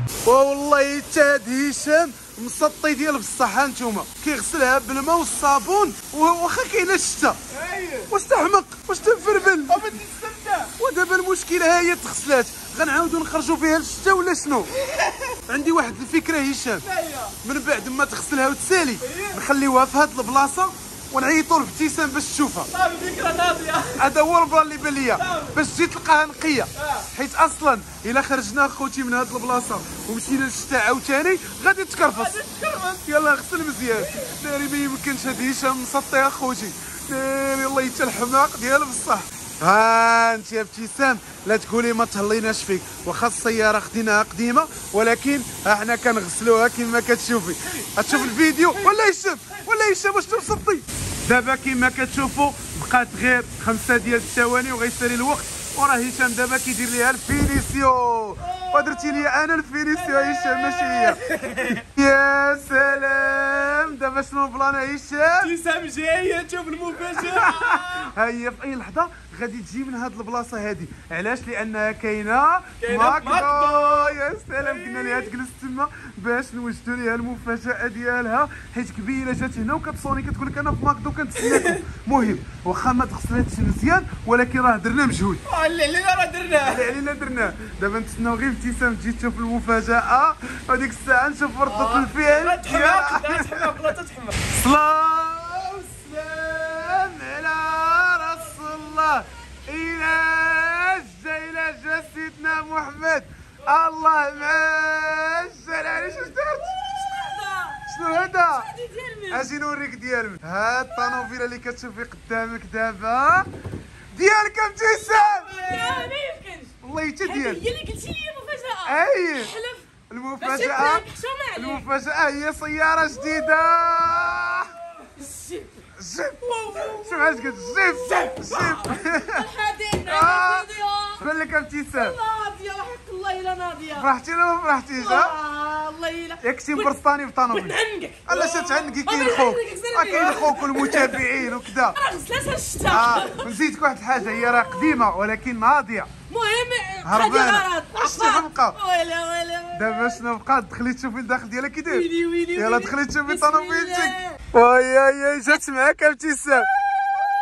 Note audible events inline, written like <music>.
والله حتى هاد هشام. مسطي ديال بصح ها نتوما. كيغسلها بالماء والصابون واخا كاينة الشتا واش تحمق واش تنفربل ودابا المشكلة ها هي تغسلات. غنعاودو نخرجوا بها للشتا ولا شنو؟ <laughs> عندي واحد الفكرة هشام. من بعد ما تغسلها وتسالي نخليوها في هاد البلاصة. ونعيطوا لابتسام باش تشوفها. صافي فكرة ناضية. هذا هو البلان اللي بان ليا. باش تجي تلقاها نقية. حيت أصلا إلا خرجنا خوتي من هاد البلاصة ومشينا للشتا عاوتاني غادي تكرفص. يلا غسل مزيان. ناري ما يمكنش هاد هشام مسطي اخوتي ناري الله يتا الحماق ديال بصح. ها انت يا ابتسام لا تقولي ما تهليناش فيك واخا السيارة خديناها قديمة ولكن إحنا كنغسلوها كما كتشوفي. غتشوف الفيديو ولا هشام ولا هشام واش مسطي دابا كما كتشوفوا بقات غير خمسة ديال الثواني وغيسالي الوقت وراه هشام دابا كيدير ليها الفينيسيو. ودرتي لي أنا الفينيسيو هشام ماشي هي <laughs> يا سلام دابا شنو البلان هشام؟ ابتسام جاية تشوف المفاجأة. <laughs> ها هي في أي لحظة. غادي تجي من هاد البلاصة هادي. علاش؟ لانها كاينة ماكدو. يا سلام قلنا لها تجلس تما باش نوجدوا لها المفاجأة ديالها. حيت كبيرة جات هنا وكتصوني كتقول لك أنا في ماكدو كنتسناكم. مهم واخا ما تغسلاتش مزيان ولكن راه درنا مجهود. آه، اللي علينا راه درناه اللي علينا درناه دابا نتسناو غير ابتسام تجي تشوف المفاجأة. وديك الساعة نشوف ردة الفعل. ديالها تحمى بلا تتحمى صلاة! والسلام الله معجل علي شو درت شنو هذا؟ أجي نوريك ديال هاد الطوموبيله اللي كتشوفي قدامك دابا. ديالك ابتسام ما يمكنش والله حتى هذه ديالك. هي اللي قلتي لي مفاجأة أي. حلف. عليك. المفاجأة هي سيارة جديدة. الشيب جيب شوف علاش قلت جيب جيب الحديد آه. ناضية بان لك ابتسام وحق الله إلا ناضية فرحتي ولا ما فرحتيش الله إلا ياك شي مبرسطاني في طنوبيل نعنقك الا كاين والله خوك؟ كاين خوك والمتابعين وكذا. راه غسلاتها الشتا آه نزيدك واحد الحاجة هي راه قديمة ولكن ناضية. المهم هربانة. اش تحمقى ويلي ويلي. دابا شنو بقى دخلي تشوفي الداخل ديالها كي داير ويلي ويلي يلا ويلي. دخلي تشوفي الله. وي يا جات معاك ابتسام